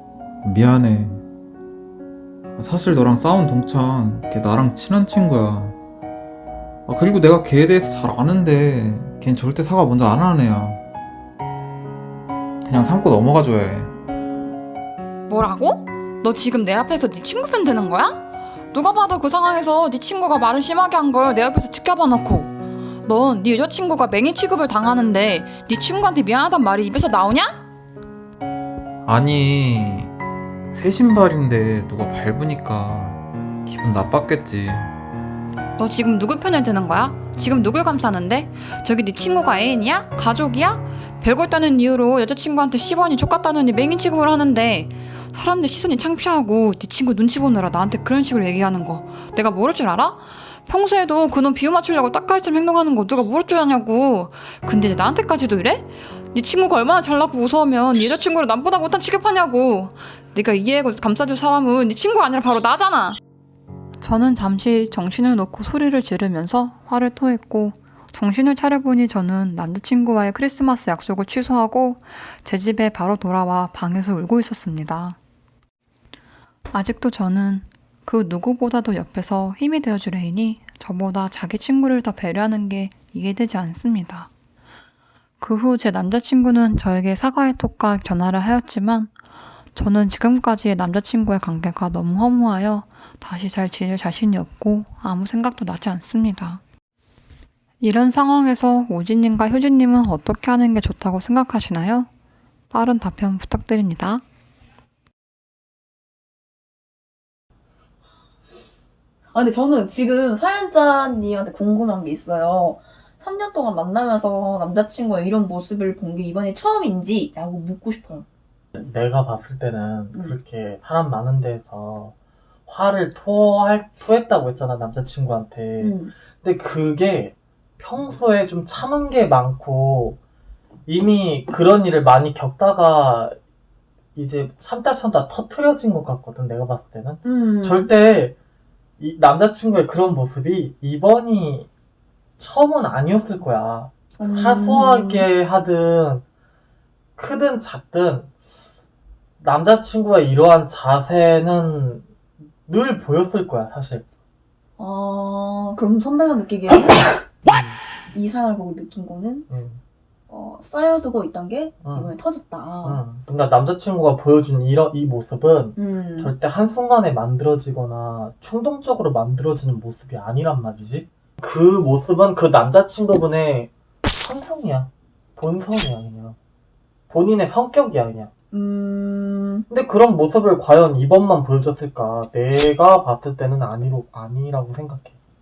미안해. 사실 너랑 싸운 동창, 걔 나랑 친한 친구야. 아, 그리고 내가 걔에 대해서 잘 아는데, 걘 절대 사과 먼저 안 하는 애야. 그냥 참고 넘어가줘야 해. 뭐라고? 너 지금 내 앞에서 네 친구 편드는 거야? 누가 봐도 그 상황에서 네 친구가 말을 심하게 한 걸 내 옆에서 지켜봐 놓고 넌 네 여자친구가 맹인 취급을 당하는데 네 친구한테 미안하단 말이 입에서 나오냐? 아니, 새 신발인데 누가 밟으니까 기분 나빴겠지. 너 지금 누구 편을 드는 거야? 지금 누굴 감싸는데? 저기 네 친구가 애인이야? 가족이야? 별걸 따는 이유로 여자친구한테 10원이 족같다느니 맹인 취급을 하는데 사람들 시선이 창피하고 네 친구 눈치 보느라 나한테 그런 식으로 얘기하는 거 내가 모를 줄 알아? 평소에도 그놈 비유 맞추려고 딱가리처럼 행동하는 거 누가 모를 줄 아냐고 근데 이제 나한테까지도 이래? 네 친구가 얼마나 잘나고 무서우면 네 여자친구를 남보다 못한 취급하냐고 내가 이해하고 감싸줄 사람은 네 친구가 아니라 바로 나잖아 저는 잠시 정신을 놓고 소리를 지르면서 화를 토했고 정신을 차려보니 저는 남자친구와의 크리스마스 약속을 취소하고 제 집에 바로 돌아와 방에서 울고 있었습니다. 아직도 저는 그 누구보다도 옆에서 힘이 되어줄 애인이 저보다 자기 친구를 더 배려하는 게 이해되지 않습니다. 그 후 제 남자친구는 저에게 사과의 톡과 전화를 하였지만 저는 지금까지의 남자친구의 관계가 너무 허무하여 다시 잘 지낼 자신이 없고 아무 생각도 나지 않습니다. 이런 상황에서 오진님과 효진님은 어떻게 하는 게 좋다고 생각하시나요? 빠른 답변 부탁드립니다. 아, 근데 저는 지금 사연자님한테 궁금한 게 있어요. 3년 동안 만나면서 남자친구의 이런 모습을 본 게 이번이 처음인지? 라고 묻고 싶어요. 내가 봤을 때는 음. 그렇게 사람 많은 데서 화를 토할, 토했다고 했잖아, 남자친구한테. 음. 근데 그게 평소에 좀 참은 게 많고, 이미 그런 일을 많이 겪다가 이제 참다 참다 터트려진 것 같거든, 내가 봤을 때는. 음. 절대 이 남자친구의 그런 모습이 이번이 처음은 아니었을 거야. 음. 사소하게 하든 크든 작든 남자친구의 이러한 자세는 늘 보였을 거야 사실 아, 그럼 선배가 느끼기에는 이 사연을 보고 느낀 거는 응, 어, 쌓여두고 있던 게 응, 이번에 터졌다. 응. 그러니까 남자친구가 보여준 이러, 이 모습은 음. 절대 한순간에 만들어지거나 충동적으로 만들어지는 모습이 아니란 말이지 그 모습은 그 남자친구분의 천성이야 본성이야 그냥 본인의 성격이야 그냥 음. 근데 그런 모습을 과연 이번만 보여줬을까? 내가 봤을 때는 아니로, 아니라고 생각해.